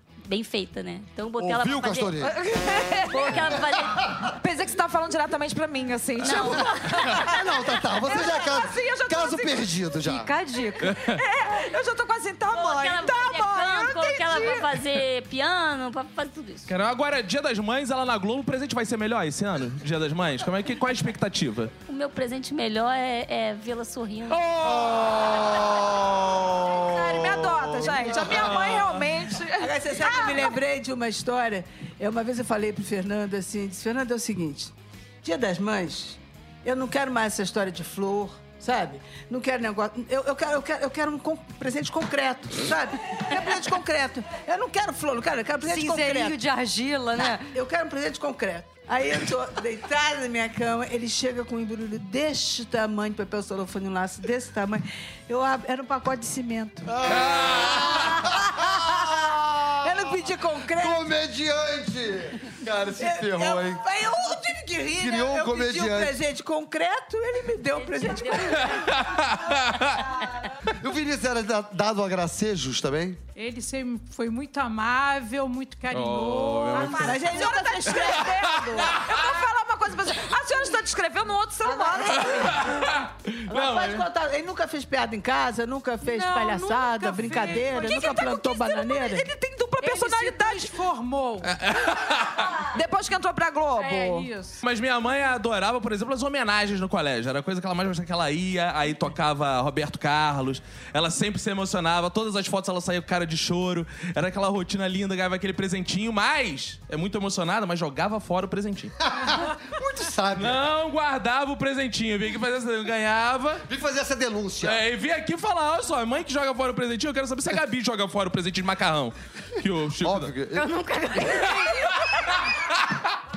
Bem feita, né? Então eu botei Ouviu, ela pra fazer... Castorinho? Coloquei ela Tá pra fazer... Pensei que você tava falando diretamente pra mim, assim. tipo, Ah, não, tá, tá. Você já é caso, assim, eu já tô caso assim. perdido já. Fica a dica. eu já tô quase assim, tá bom, Coloquei ela pra tá fazer bom, canto, eu entendi. coloquei ela pra fazer piano, pra fazer tudo isso. Cara, agora, Dia das Mães, ela na Globo, o presente vai ser melhor esse ano? Dia das Mães? Como é que, qual é a expectativa? O meu presente melhor é, é vê-la sorrindo. Oh. Sério, me adota, gente. A minha mãe realmente... Agora, você sabe, que Ah, eu me lembrei de uma história. Eu, uma vez eu falei pro Fernando assim, disse, Fernando, é o seguinte, dia das mães, eu não quero mais essa história de flor, sabe? Não quero negócio... Eu, eu quero, eu quero, eu quero um con- presente concreto, sabe? Eu quero presente concreto. Eu não quero flor, não quero, eu quero um presente Cinzeirinho concreto. de argila, né? Eu quero um presente concreto. Aí eu tô deitada na minha cama, ele chega com um embrulho deste tamanho, de papel celofane, um laço desse tamanho. Eu abro, era um pacote de cimento. Eu não pedi concreto. Ah, Comediante! Cara, se ferrou, hein? É, Eu, eu- eu tive que rir, Criou um né? Eu pedi um comediante. presente concreto, ele me deu um presente concreto. E o Vinícius era da- dado a gracejos também? Ele sempre foi muito amável, muito Oh, carinhoso. Mas a A gente senhora tá descrevendo. Eu vou falar uma coisa pra você. A senhora está descrevendo um outro ser humano. Mas Não, pode é- contar, ele nunca fez piada em casa, nunca fez Não, palhaçada, nunca fez. brincadeira, Por Que que nunca tá com plantou que ser humano? bananeira. Ele tem dupla Ele personalidade É. se transformou. depois que entrou pra Globo. É isso. Mas minha mãe adorava, por exemplo, as homenagens no colégio. Era a coisa que ela mais gostava que ela ia, aí tocava Roberto Carlos. Ela sempre se emocionava, todas as fotos ela saía com cara de choro. Era aquela rotina linda, ganhava aquele presentinho, mas é muito emocionada, mas jogava fora o presentinho. Muito sábio. Não guardava o presentinho, vinha aqui fazer essa, ganhava. Vim fazer essa denúncia. É, e vim aqui falar, olha só, mãe que joga fora o presentinho, eu quero saber se a Gabi joga fora o presente de macarrão. Que o Chico dá. Óbvio que... Eu nunca...